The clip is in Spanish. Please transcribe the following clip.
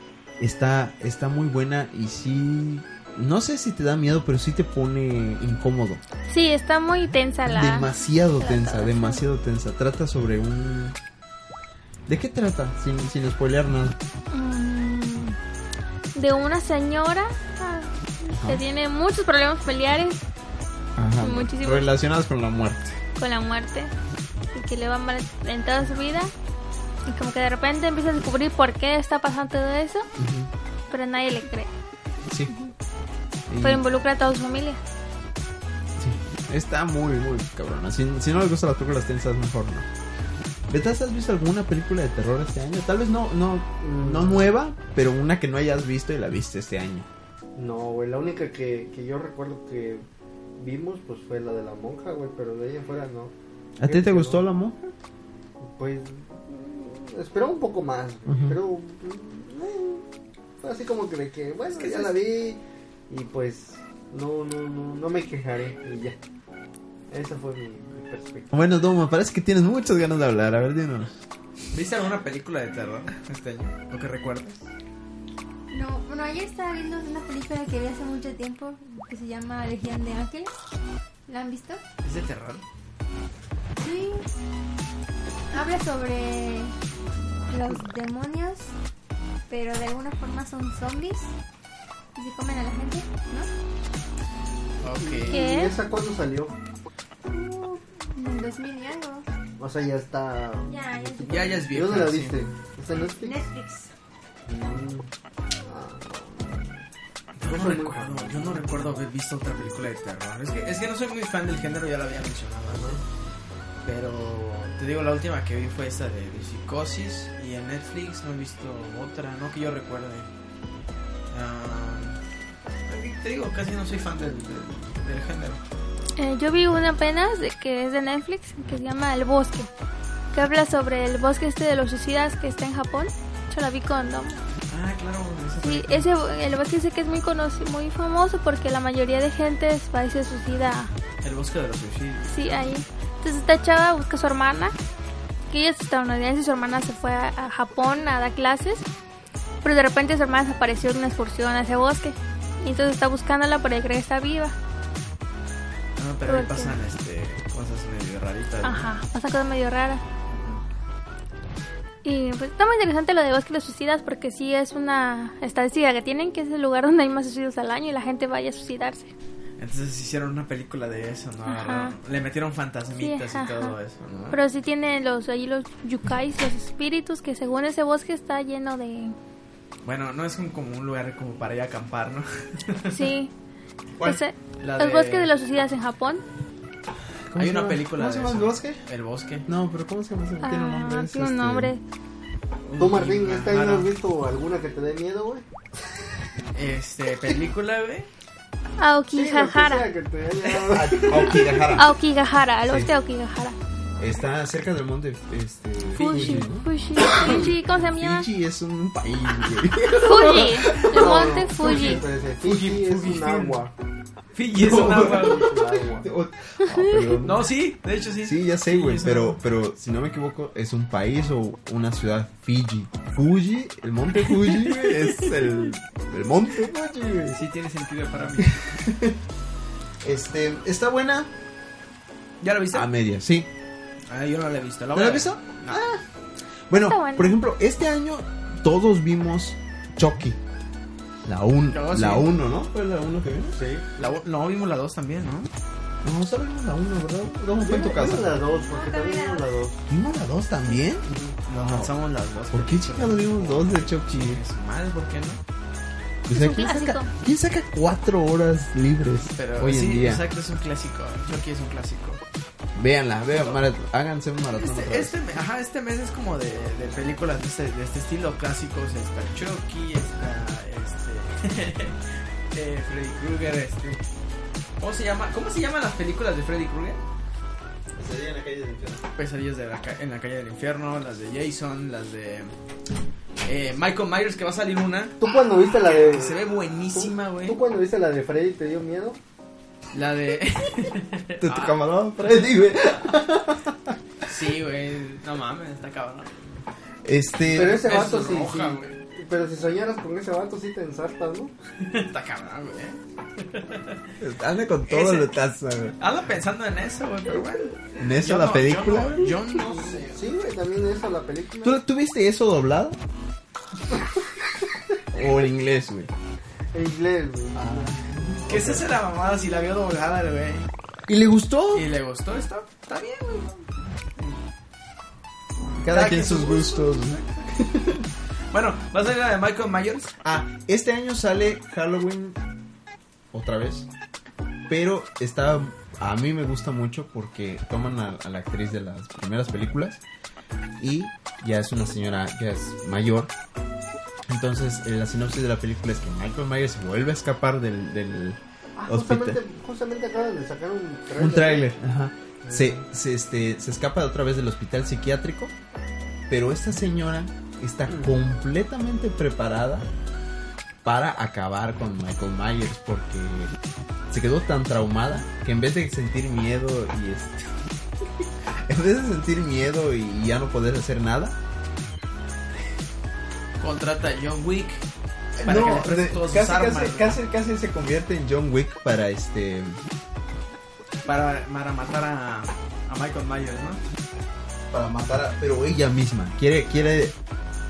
Está, está muy buena y sí, no sé si te da miedo, pero sí te pone incómodo. Sí, está muy tensa la. demasiado la tensa, trama. demasiado tensa. Trata sobre un... ¿De qué trata? Sin, sin spoilear nada. Mm, de una señora ah, que tiene muchos problemas familiares Ajá. Muchísimo. Relacionadas con la muerte. con la muerte y que le va mal en toda su vida y como que de repente empieza a descubrir por qué está pasando todo eso Ujú, pero nadie le cree Sí. Y- pero involucra a toda su familia Sí. Está muy, muy cabrona. Si, si no les gustan las películas tensas, mejor no. ¿Betas, has visto alguna película de terror este año? Tal vez no, no, no nueva, pero una que no hayas visto y la viste este año. No, güey, la única que, que yo recuerdo que vimos pues fue la de la monja, güey, pero de ahí en fuera no. ¿A ti Fíjate te que gustó no. la monja? Pues mm, esperaba un poco más, güey, Ujú. pero mm, eh, fue así como que de que, bueno, que ya es- la vi y pues no, no, no, no me quejaré y ya. Esa fue mi, mi perspectiva. Bueno, Doma, parece que tienes muchas ganas de hablar. A ver, dinos. ¿Viste alguna película de terror este año? ¿Lo que recuerdas? No, bueno, ayer estaba viendo una película que vi hace mucho tiempo que se llama Legión de Ángeles. ¿La han visto? ¿Es de terror? Sí. Habla sobre los demonios, pero de alguna forma son zombies y se comen a la gente, ¿no? Ok. ¿Y ¿Qué? esa cuándo salió? En el 2000 y algo. O sea, ya está... Ya, ya se- Ya, ya es ¿Y vieja. dónde la sí. viste? ¿Está en Netflix? Netflix. Mm. Ah, Yo no recuerdo, yo no recuerdo haber visto otra película de terror. Es que, es que no soy muy fan del género, ya lo había mencionado, ¿no? Pero te digo, la última que vi fue esta de, de Psicosis y en Netflix no he visto otra, no que yo recuerde. Ah, te digo, casi no soy fan del, del- del género. Eh, yo vi una apenas de- que es de Netflix que se llama El Bosque, que habla sobre el bosque este de los suicidas que está en Japón. Yo la vi cuando Ah, claro, esa Sí, película. ese, el bosque dice que es muy conoci- muy famoso porque la mayoría de gente va y se suicida El bosque de los suicidios. sí, ahí. Entonces esta chava busca a su hermana, que ella es estadounidense y su hermana se fue a, a Japón a dar clases, pero de repente su hermana desapareció en una excursión a ese bosque. Y entonces está buscándola porque cree que está viva. Ah, No, pero ¿Por ahí qué? pasan este, cosas medio raritas. ¿no? Ajá, pasa cosas medio raras. Y pues está muy interesante lo de bosque de los suicidas porque sí es una estadística que tienen que es el lugar donde hay más suicidios al año y la gente vaya a suicidarse. Entonces hicieron una película de eso, ¿no? Ajá. Le metieron fantasmitas Sí, y todo ajá. eso, ¿no? Pero sí tiene los, ahí los yukais, los espíritus, que según ese bosque está lleno de... Bueno, no es un- como un lugar como para ir a acampar, ¿no? Sí. ¿Cuál? Ese- La los de- bosques de los suicidas en Japón. ¿Cómo Hay se una llama? película ¿Cómo de se llama el eso. bosque? El bosque. No, pero ¿cómo se llama? Ah, Tiene un nombre. es, tiene un este, nombre. Tú, Martín, ¿este año Ahora, has visto alguna que te dé miedo, güey? Este, película, güey. Aokigahara. Sí, lo que sea que te haya Ah, dado. Ah. Aokigahara. Aokigahara, el Sí. bosque de Aokigahara. Está cerca del monte este, Fuji, ¿no? Fuji, Fuji, ¿cómo se llama? Fiji es un país, güey. Fuji, el monte No, Fuji. entonces, Fuji, Fuji es Fuji, un agua. Fiji es un agua. Es un agua. O- Ah, pero- No, sí, de hecho sí. Sí, ya sé, güey, es un pero, agua. pero si no me equivoco, es un país o una ciudad, Fiji. Fuji, el monte Fuji, güey, es el, el monte Fuji, güey. Sí tiene sentido para mí. Este, está buena ¿Ya la viste? a media, sí. Ah, yo no la he visto. ¿No voy la a has ver. visto? Ah. Bueno, Está buena. por ejemplo, este año todos vimos Chucky. La 1, No, sí. la 1, ¿no? Fue la 1 que vimos. Sí. La u- no, vimos la 2 también, ¿no? No, solo vimos la 1, ¿verdad? No, fue en tu Vimos la casa. 2, porque también vimos la 2. ¿Vimos la 2 también? Nos lanzamos las dos. ¿Por qué chingados vimos dos de Chucky? Es mal, ¿por qué no? O sea, un ¿quién clásico. saca, quién saca cuatro horas libres Pero hoy sí, en día? exacto, es un clásico. Chucky es un clásico. Véanla, vean, mara- háganse un maratón. otra Este, vez. este, me- ajá, este mes es como de, de películas de este, de este estilo clásicos. Está Chucky, está este, eh, Freddy Krueger. Este. ¿Cómo, se llama? ¿Cómo se llaman las películas de Freddy Krueger? Sería en la calle del infierno. Pesadillas de la ca- en la calle del infierno, las de Jason, las de eh, Michael Myers, que va a salir una. ¿Tú cuando viste la de... que se ve buenísima, güey. ¿Tú cuando viste la de Freddy te dio miedo? La de. De tu camarada Freddy, güey. sí, güey. No mames, está cabrón. Este, Pero ese es vato sí, roja, sí. Pero si soñaras con ese vato sí te ensartas, ¿no? Está cabrón, güey. anda con todo ese- lo taza, güey. Anda pensando en eso, güey, pero bueno. En eso Yo la no- película. güey. Yo no, yo no sé. Sí, güey, también esa la película. ¿Tú, tú viste eso doblado? o en inglés, güey. En inglés, güey. Ah. ¿Qué es esa la mamada si la vio doblada, güey? ¿Y le gustó? ¿Y le gustó? Está, está bien, güey. Cada, quien sus gustos. güey. Bueno, ¿va a salir la de Michael Myers? Ah, este año sale Halloween otra vez. Pero está. A mí me gusta mucho porque toman a, a la actriz de las primeras películas. Y ya es una señora, ya es mayor. Entonces, eh, la sinopsis de la película es que Michael Myers vuelve a escapar del. del- Ah, Hospital. justamente, justamente acaban de sacar un trailer. un tráiler. Ajá. Se, se, este, se escapa otra vez del hospital psiquiátrico. Pero esta señora está completamente preparada para acabar con Michael Myers porque se quedó tan traumada que en vez de sentir miedo y este en vez de sentir miedo y ya no poder hacer nada Contrata a John Wick para que le preste de- todas casi, sus armas. casi, güey. casi, casi se convierte en John Wick para este Para, para matar a, a Michael Myers, ¿no? para matar a, pero ella misma quiere quiere